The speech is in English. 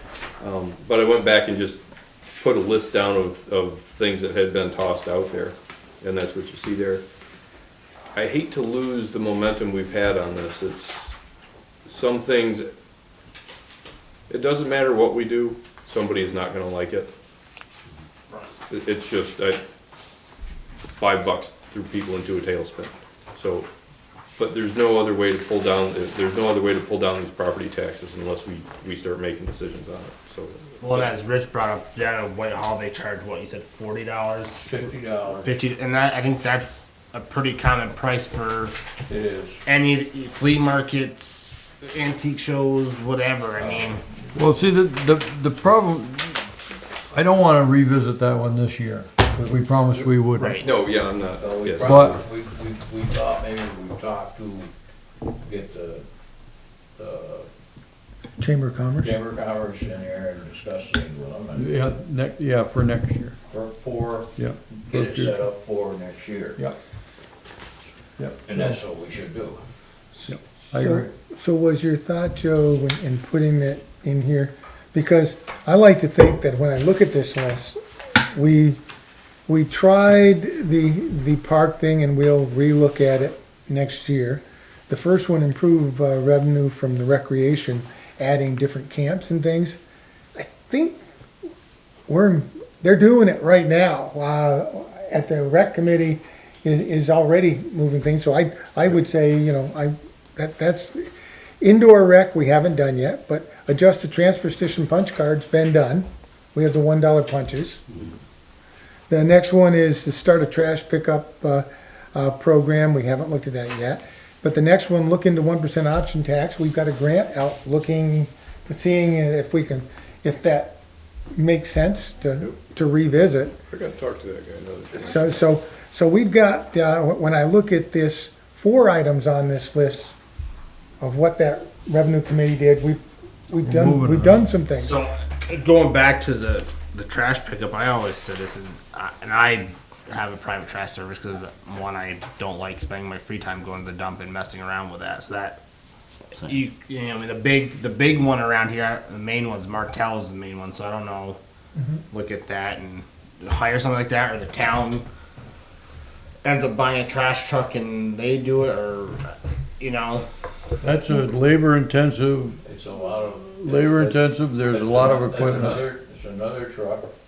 Um, But I went back and just put a list down of, of things that had been tossed out there, and that's what you see there. I hate to lose the momentum we've had on this. It's, some things, it doesn't matter what we do, somebody is not gonna like it. It- It's just, I, five bucks threw people into a tailspin. So but there's no other way to pull down, there's no other way to pull down these property taxes unless we, we start making decisions on it, so. Well, and as Rich brought up, down at Whitehall, they charge what you said forty dollars, Fifty dollars, fifty, and that I think that's a pretty common price for it is. any flea markets, antique shows, whatever. I mean, Well, see, the, the, the problem, I don't wanna revisit that one this year, because we promised we right? wouldn't. No, yeah, I'm not, So we yes. probably, we, we, we thought maybe we talked to get the, the Chamber of Commerce? Chamber of Commerce in there and discuss things with them and Yeah, next, yeah, for next year, for, for, yeah. get it set up for next year. Yeah. Yeah. And that's what we should do. I agree. So- So was your thought, Joe, when- in putting that in here? Because I like to think that when I look at this list, we, we tried the, the park thing and we'll relook at it next year. The first one, improve uh, revenue from the recreation, adding different camps and things. I think we're, they're doing it right now. Uh, at the rec committee is, is already moving things, so I, I would say, you know, I, that, that's, indoor rec, we haven't done yet, but adjust the transfer station punch card's been done. We have the one dollar punches. The next one is to start a trash pickup, uh, uh, program, we haven't looked at that yet. But the next one, look into one percent option tax, we've got a grant out looking, seeing if we can, if that makes sense to, to revisit. I gotta talk to that guy another time. So, so, so we've got, uh, when I look at this, four items on this list of what that revenue committee did, we've, we've done, Moving we've done some things. So going back to the the trash pickup, I always said this, and I, and I have a private trash service because one, I don't like spending my free time going to the dump and messing around with that. So that you, you know, I mean, the big the big one around here, the main one's Martell's the main one. So I don't know. Look at that and hire something like that, or the town ends up buying a trash truck and they do it, or you know, That's a labor-intensive, It's a lot of. labor-intensive, there's a lot of That's equipment. another- It's another truck,